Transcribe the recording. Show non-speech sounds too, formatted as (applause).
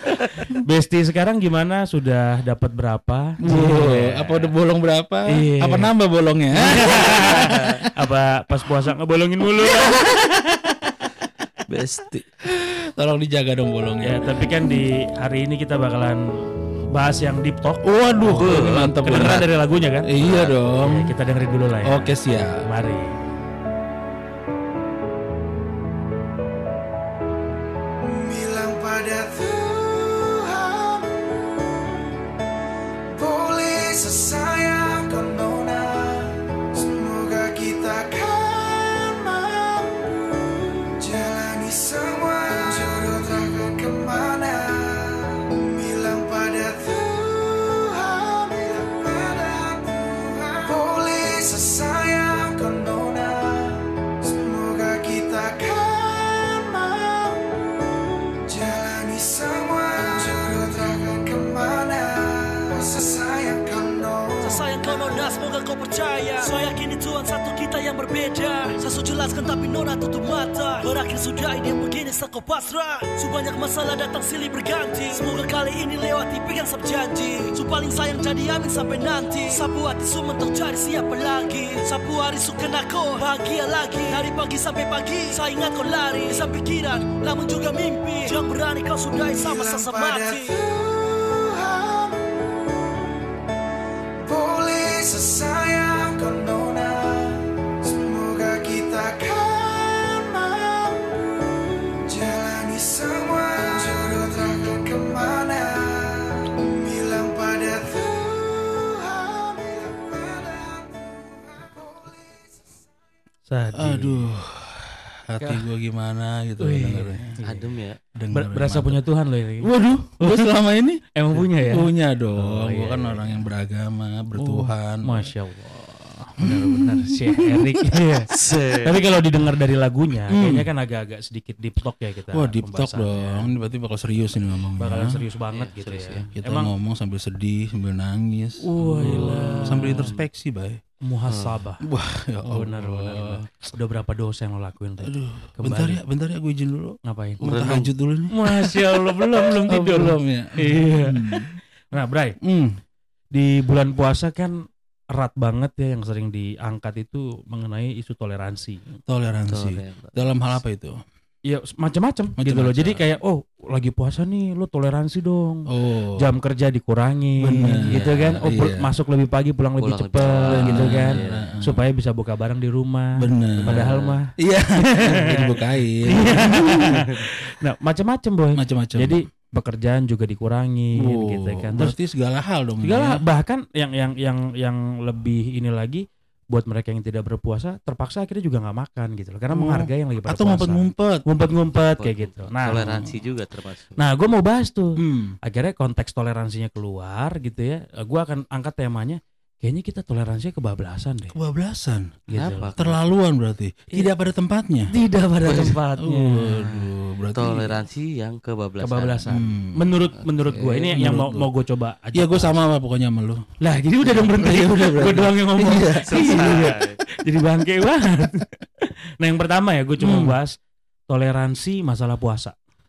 Besti sekarang gimana? Sudah dapat berapa? Wih, apa udah bolong berapa? Iya. Apa nambah bolongnya? (laughs) Apa pas puasa ngebolongin mulu? Besti. Tolong dijaga dong bolongnya. ya, tapi kan di hari ini kita bakalan bahas yang deep talk. Waduh, Oh, ini mantap Kedengeran banget. dari lagunya kan? Iya dong. Ya, kita dengerin dulu lah ya. Oke siap. Mari. Bilang pada Tuhan Boleh sesayang kau nona Semoga kita kan mampu Jalani semua Jodoh takkan kemana Bilang pada Tuhan Bilang pada Tuhan Boleh sesayang kau nona Semoga kita kan mampu Jalani semua Jodoh takkan kemana Masa sayang kau Sayang kau nona, semoga kau percaya Saya yakini Tuhan satu kita yang berbeda Saya sudah jelaskan tapi nona tutup mata Berakhir sudah ini begini saya kau pasrah Su banyak masalah datang silih berganti Semoga kali ini lewati pegang sab janji Su paling sayang jadi amin sampai nanti Sapu hati su mentok cari siapa lagi Sapu hari su kena kau bahagia lagi Dari pagi sampai pagi saya ingat kau lari Bisa pikiran, namun juga mimpi Jangan berani kau sudahi sama Bilang sasa pada mati Tuhan Boleh sesayang kau nona Semoga kita kan mampu Jalani semua Jodoh takkan kemana Bilang pada Tuhan Bilang pada Tuhan Boleh sesayang Sadis. Aduh. Hati gua gimana gitu Iya. Wih. dengernya. Adem ya. Dengernya Ber- berasa mantap. punya Tuhan loh ini. Waduh, gua selama ini Emang punya ya? punya dong. Oh, gua iya, kan iya, Oh, orang yang beragama, bertuhan. Masya Allah. Benar-benar si Erik. (laughs) Iya. Se. Tapi kalau didengar dari lagunya, kayaknya kan agak-agak sedikit deep talk ya kita. Wah, deep talk pembahasannya. dong. Ini berarti bakal serius ini ngomongnya. Bakalan serius banget gitu ya. Kita Emang ngomong sambil sedih, sambil nangis. Wah, gila. Sambil introspeksi, Bay. (laughs) muhasabah. Wah, ya Allah. Benar, benar, benar. Udah berapa dosa yang lo lakuin tadi? Aduh, Kembali. bentar ya, bentar ya gue izin dulu. Ngapain? Mau tahajud dulu nih. Masya Allah, belum belum Oh, tidur. belum ya. Iya. Nah, Bray, Hmm. di bulan puasa kan erat banget ya yang sering diangkat itu mengenai isu toleransi. Toleransi. Dalam hal apa itu? Ya macam-macam gitu loh. Macam-macam. Jadi kayak oh lagi puasa nih lu toleransi dong. Oh. Jam kerja dikurangi Bener. gitu kan. Oh pul- Iya. masuk lebih pagi pulang, lebih Pulang lebih cepet cepat, gitu kan. iya. Supaya bisa buka bareng di rumah. Ah, Benar. (laughs) Padahal mah. (laughs) Iya. Jadi (laughs) bukain. nah, macam-macam boy. Macam-macam. Iya. Jadi pekerjaan juga dikurangi Wow, gitu kan. Terus berarti segala hal dong. segala ya. bahkan yang yang yang yang lebih ini lagi buat mereka yang tidak berpuasa terpaksa akhirnya juga nggak makan gitu loh karena Oh. menghargai yang lagi berpuasa Atau ngumpet-ngumpet. ngumpet-ngumpet kayak gitu nah Toleransi juga termasuk. nah gue mau bahas tuh Hmm. akhirnya konteks toleransinya keluar gitu ya gue akan angkat temanya kayaknya kita toleransinya kebablasan deh Kebablasan. gitu. Kenapa? Terlaluan berarti. Tidak pada tempatnya. Iya. tidak pada tempatnya Waduh, berarti. Toleransi yang kebablasan. kebablasan Hmm. menurut menurut gue ini yang- yang mau Menurut mau gue coba aja Iya, gue sama Iya, lah pokoknya sama lu. lah jadi udah dong berhenti gue doang yang ngomong Iya. Selesai. jadi bangke (laughs) banget. nah yang pertama ya gue cuma Hmm. bahas toleransi masalah puasa.